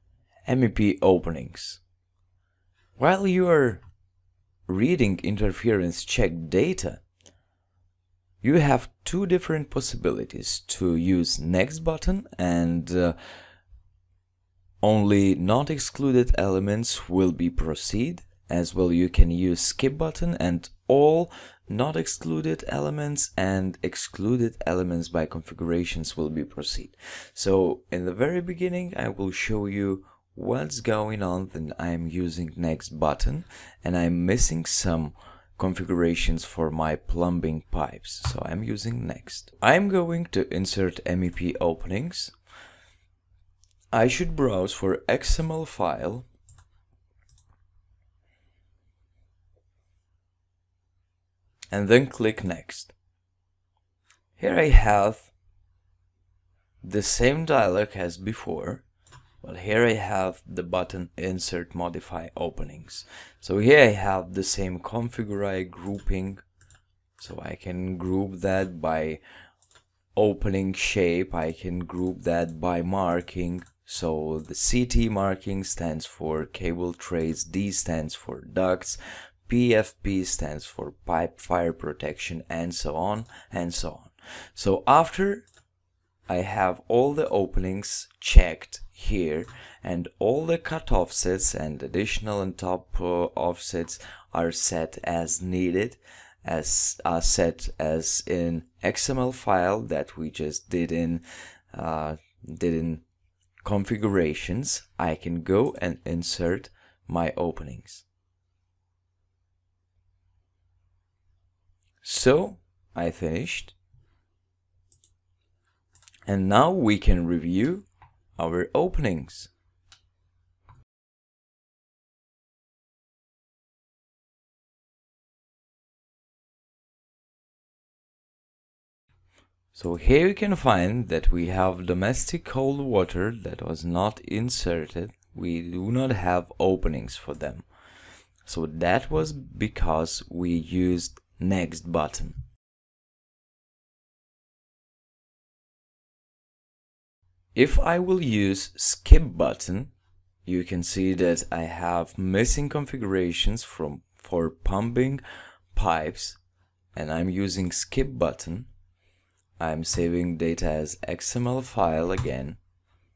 MEP openings. While you are reading interference check data, you have two different possibilities to use next button and uh, only not excluded elements will be proceed as well you can use skip button and all not excluded elements and excluded elements by configurations will be proceed. So in the very beginning I will show you what's going on then I'm using next button and I'm missing some configurations for my plumbing pipes. So I'm using next. I'm going to insert MEP openings. I should browse for XML file and then click next. Here I have the same dialog as before, but here I have the button insert modify openings. So here I have the same configure grouping, so I can group that by opening shape, I can group that by marking, so the CT marking stands for cable trays, D stands for ducts, PFP stands for pipe fire protection and so on and so on. So after I have all the openings checked here and all the cut offsets and additional and top uh, offsets are set as needed as are set as in XML file that we just did in uh, did in configurations I can go and insert my openings So I finished. And now we can review our openings. So here you can find that we have domestic cold water that was not inserted. We do not have openings for them. So that was because we used next button. If I will use skip button, you can see that I have missing configurations from for pumping pipes and I'm using skip button. I'm saving data as XML file again.